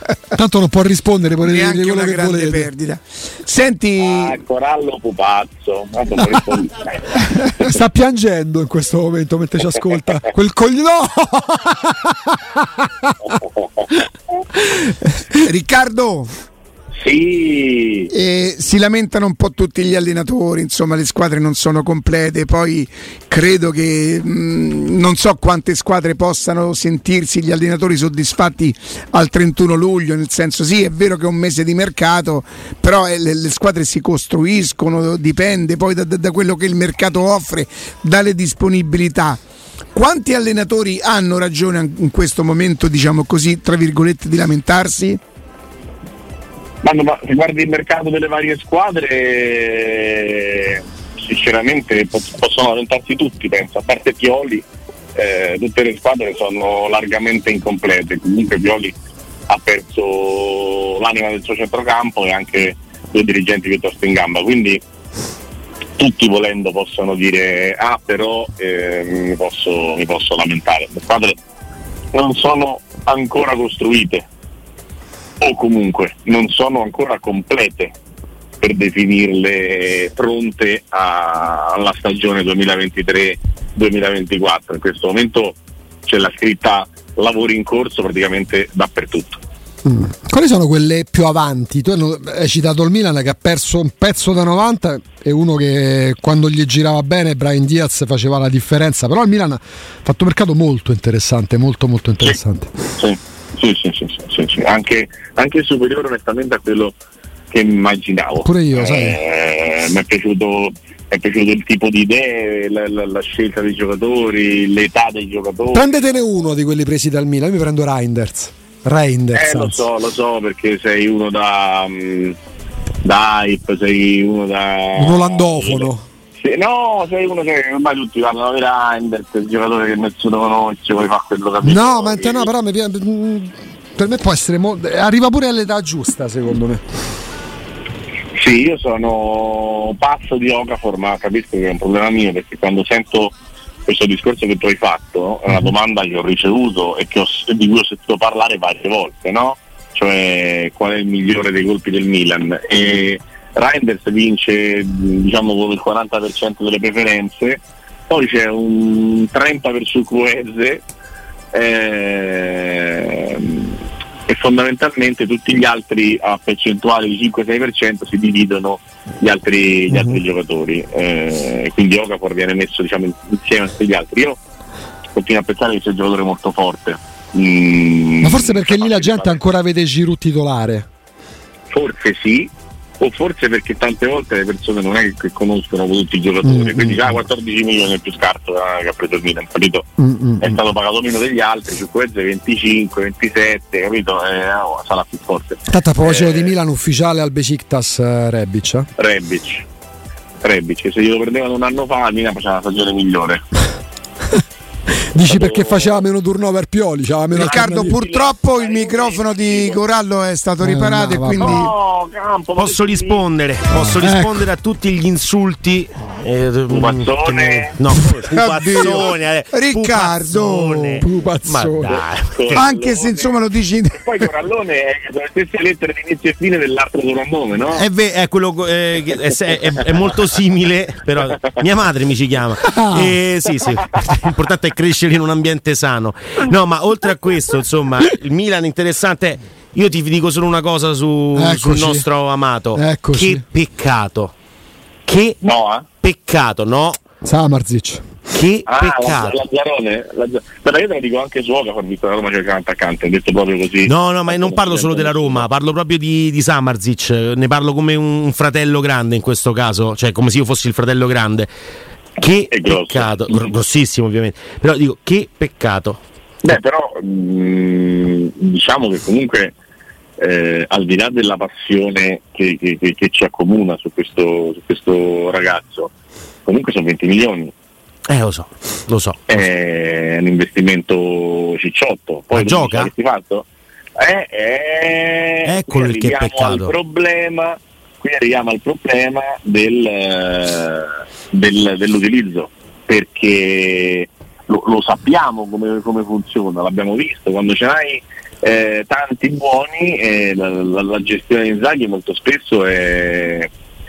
Tanto non può rispondere, potete dire Neanche quello una che grande volete. perdita. Senti, Ah, Corallo pupazzo. Sta piangendo in questo momento mentre ci ascolta. Quel coglione. Riccardo, si lamentano un po' tutti gli allenatori, insomma le squadre non sono complete, poi credo che mh, non so quante squadre possano sentirsi gli allenatori soddisfatti al 31 luglio, nel senso sì è vero che è un mese di mercato, però eh, le, le squadre si costruiscono, dipende poi da, da- da quello che il mercato offre, dalle disponibilità. Quanti allenatori hanno ragione in questo momento, diciamo così, tra virgolette, di lamentarsi? Ma, se guardi il mercato delle varie squadre, sinceramente po- possono lamentarsi tutti, penso, a parte Pioli, eh, tutte le squadre sono largamente incomplete. Comunque Pioli ha perso l'anima del suo centrocampo e anche due dirigenti piuttosto in gamba. Quindi tutti volendo possono dire ah però eh, mi, posso, mi posso lamentare. Le squadre non sono ancora costruite o comunque non sono ancora complete per definirle pronte a- alla stagione 2023-2024. In questo momento c'è la scritta lavori in corso praticamente dappertutto. Mm. Quali sono quelle più avanti? Tu hai citato il Milan che ha perso un pezzo da 90 e uno che quando gli girava bene Brian Diaz faceva la differenza, però il Milan ha fatto un mercato molto interessante, molto molto interessante. Sì, sì, sì, sì, sì, sì anche, anche superiore onestamente a quello che immaginavo. Pure io, sai. Eh, mi è piaciuto è piaciuto il tipo di idee, la, la, la, scelta dei giocatori, l'età dei giocatori. Prendetene uno di quelli presi dal Milan, io mi prendo Reinders. Reinders. Eh, lo so, lo so perché sei uno da, um, da hype, sei uno da. Un olandofono. Sì, no, sei uno che ormai tutti parlano di Reinders, il giocatore che nessuno conosce, poi fa quello che No, ma te no, però mi piace. Mm, per me può essere. Mo- arriva pure all'età giusta, secondo me. Sì, io sono pazzo di Okafor, ma capisco che è un problema mio perché quando sento questo discorso che tu hai fatto è una mhm. domanda che ho ricevuto e ho, di cui ho sentito parlare varie volte, no? Cioè qual è il migliore dei colpi del Milan? E Reinders vince diciamo con il 40% delle preferenze, poi c'è un 30% per Chukwueze eh, e fondamentalmente tutti gli altri a percentuale di 5-6% si dividono gli altri, gli altri uh-huh. giocatori. Eh, quindi Okafor viene messo diciamo, insieme a questi gli altri. Io continuo a pensare che sia un giocatore molto forte. Mm, ma forse perché lì la gente ancora vede Giroud titolare. Forse sì o forse perché tante volte le persone non è che conoscono tutti i giocatori, mm-hmm. quindi già 14 milioni è più scarso eh, che ha preso il Milan, capito? Mm-hmm. È stato pagato meno degli altri, su questo 25, 27, capito? Eh, oh, sarà più forte. Tanto a proposito eh, di Milan ufficiale al Besiktas uh, Rebic. Eh? Rebic. Rebic, se glielo prendevano un anno fa, Milan faceva la stagione migliore. Dici perché faceva meno turnover Pioli? Riccardo, purtroppo il microfono di Corallo è stato riparato eh, no, e quindi. No, campo, posso rispondere, posso ecco. rispondere a tutti gli insulti. Eh, pupazzone. No, pupazzone. Eh, Riccardo, pupazzone. Anche se insomma lo dici. Poi Corallone è le stesse lettere di inizio e fine dell'altro soprannome, no? È, ve- è, quello, eh, è, è, è, molto simile, però mia madre mi ci chiama. Ah. Eh, sì, sì. L'importante è crescere crescere in un ambiente sano. No, ma oltre a questo, insomma, il Milan interessante. Io ti dico solo una cosa su, sul nostro amato. Eccoci. Che peccato. Che no, eh? peccato, no? Samarzic. Che ah, peccato. Lazzarone, Lazzarone. Però io te lo dico anche su Oca, visto la Roma c'è il attaccante, ho detto proprio così. No, no, ma non parlo solo della Roma, parlo proprio di, di Samarzic, ne parlo come un fratello grande in questo caso, cioè come se io fossi il fratello grande. Che peccato, grossissimo ovviamente, però dico che peccato. Beh, però mh, mm, diciamo che comunque eh, al di là della passione che, che, che ci accomuna su questo, su questo, ragazzo, comunque sono 20 milioni. Eh, lo so, lo so. È un investimento cicciotto. Poi Ma gioca? Fatto? Eh, eh, Eccolo il che peccato. Il problema qui arriviamo al problema del, eh, del, dell'utilizzo, perché lo, lo sappiamo come, come, funziona, l'abbiamo visto, quando ce n'hai eh, tanti buoni eh, la, la, la, gestione di Inzaghi molto spesso è,